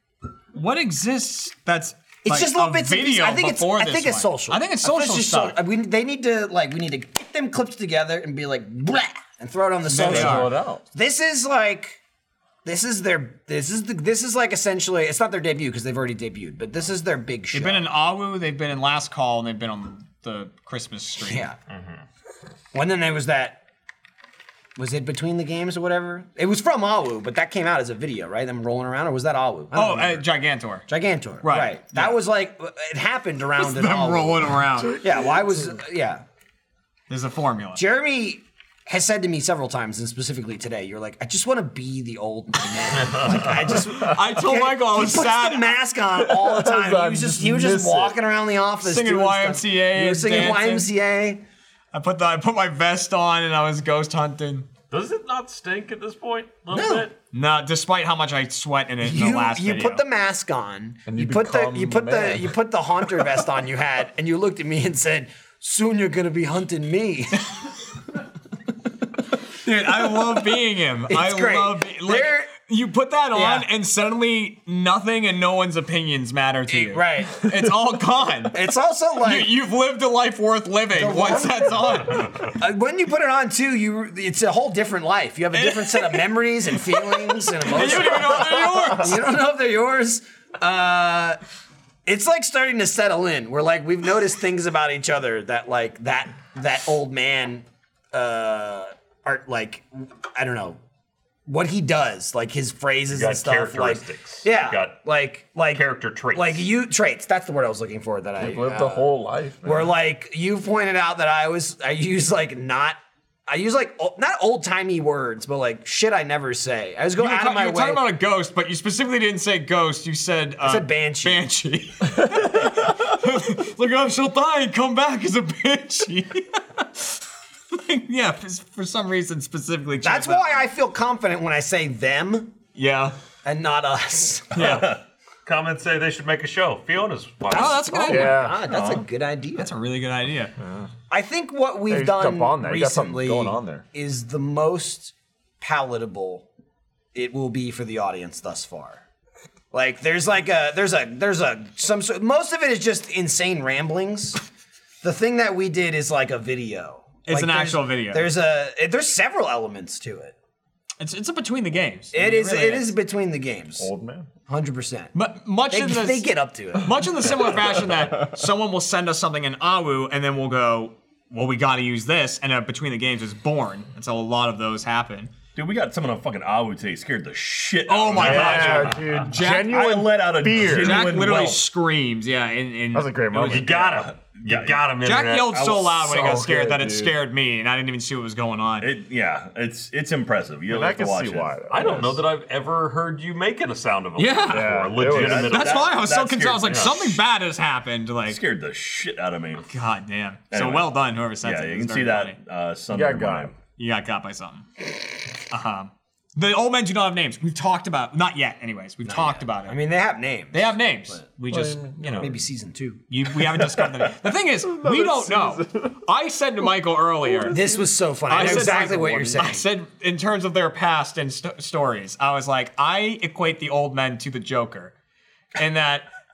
what exists that's It's like, just little a bits and pieces. video I think it's before I this think it's one? social. I think it's feel social just stuff. so- we, they need to like we need to get them clips together and be like blah and throw it on the they social. are. Blow it out. This is like this is their this is the this is like essentially it's not their debut because they've already debuted, but this is their big show. They've been in Awu, they've been in Last Call, and they've been on the Christmas stream. Yeah. Mm-hmm. When then there was that. Was it between the games or whatever? It was from Awu, but that came out as a video, right? Them rolling around, or was that Awu? I don't Oh, uh, remember. Gigantor. Gigantor. Right. right, That yeah. was like it happened around an Them Awu. rolling around. Yeah. Why was yeah? There's a formula. Jeremy has said to me several times, and specifically today, you're like, I just want to be the old man. like, I just. I told Michael I was he puts the sad. mask on all the time. he I was just just he was just miss it. walking around the office Singing doing Stuff. YMCA He and was singing dancing. YMCA. I put the I put my vest on and I was ghost hunting. Does it not stink at this point? A little No. bit? No, despite how much I sweat in it in you, the last you video. put the mask on And you, you put the become you put the the man. you put the haunter vest on you had and you looked at me and said soon you're gonna be hunting me Dude, I love being him. I great. love be- like There- you put that on Yeah. and suddenly nothing and no one's opinions matter to you. right It's all gone. it's also you, like you've lived a life worth living once that's on. uh, when you put it on too you it's a whole different life you have a different set of memories and feelings and And you don't emotions even know they're yours. you don't know if they're yours uh it's like starting to settle in we're like we've noticed things about each other that like that that old man uh art like i don't know what he does like his phrases You got and stuff like characteristics. yeah You got like like character traits. like you traits that's the word i was looking for that i Lived uh, the whole life. Man. where like you pointed out that I was I use like not I use like o- not old timey words, but like shit I never say. I was going You were, out ta- of my you were way. talking about a ghost, but you specifically didn't say ghost. You said uh, I said banshee. Banshee. Look up, she'll die and come back as a banshee. yeah, for, for some reason specifically. chose that's that. why I feel confident when I say them Yeah. and not us. Yeah. Comments say they should make a show. Fiona's watching. oh, that's a good. idea. yeah. God, that's a good idea. That's a really good idea. I think what Hey, we've just done jump on there. You got something recently going on there. is the most palatable it will be for the audience thus far. Like there's like a there's a there's a some sort most of it is just insane ramblings. the thing that we did is like a video. It's Like, an there's- actual video. There's a it- there's several elements to it. It's it's a between the games. It is really it is between the games. Old man. 100%. Mu- much They, in the they get up to it. much in the similar fashion that someone will send us something in Awu, and then we'll go, well, we got to use this, and uh, between the games is born. That's how a lot of those happen. Dude, we got someone on fucking Awu today. Scared the shit. Oh out of my me. God. Yeah, dude. I Genuine let out a fear. genuine Jack literally whelp. screams, yeah. And, and That was a great it moment. You got him. You Yeah. got him. Jack internet. yelled so was loud when he got so scared good, that it dude. scared me, and I didn't even see what was going on. It, yeah, it's it's impressive. You I have to can watch see it. why. I don't know that I've ever heard you making a sound of him. Yeah. before, Yeah, it was- legitimate. That's that- why I was that so concerned. I was scared- like, yeah. something bad has happened. Like, Scared the shit out of me. God damn. So Anyway. well done, whoever sent Yeah, it. you It's can see very funny. that uh, Sunday Yeah, I got morning. him. You got caught by something. Uh-huh. The old men do not have names. We've talked about not yet. Anyways, we've talked about it. I mean, they have names. they have names. We just you know Maybe season 2. you, we haven't discovered them. The thing is, we don't know. I said to Michael earlier. This was so funny. I, know said- exactly what you're saying. I said in terms of their past and st- stories. I was like, I equate the old men to the Joker, in that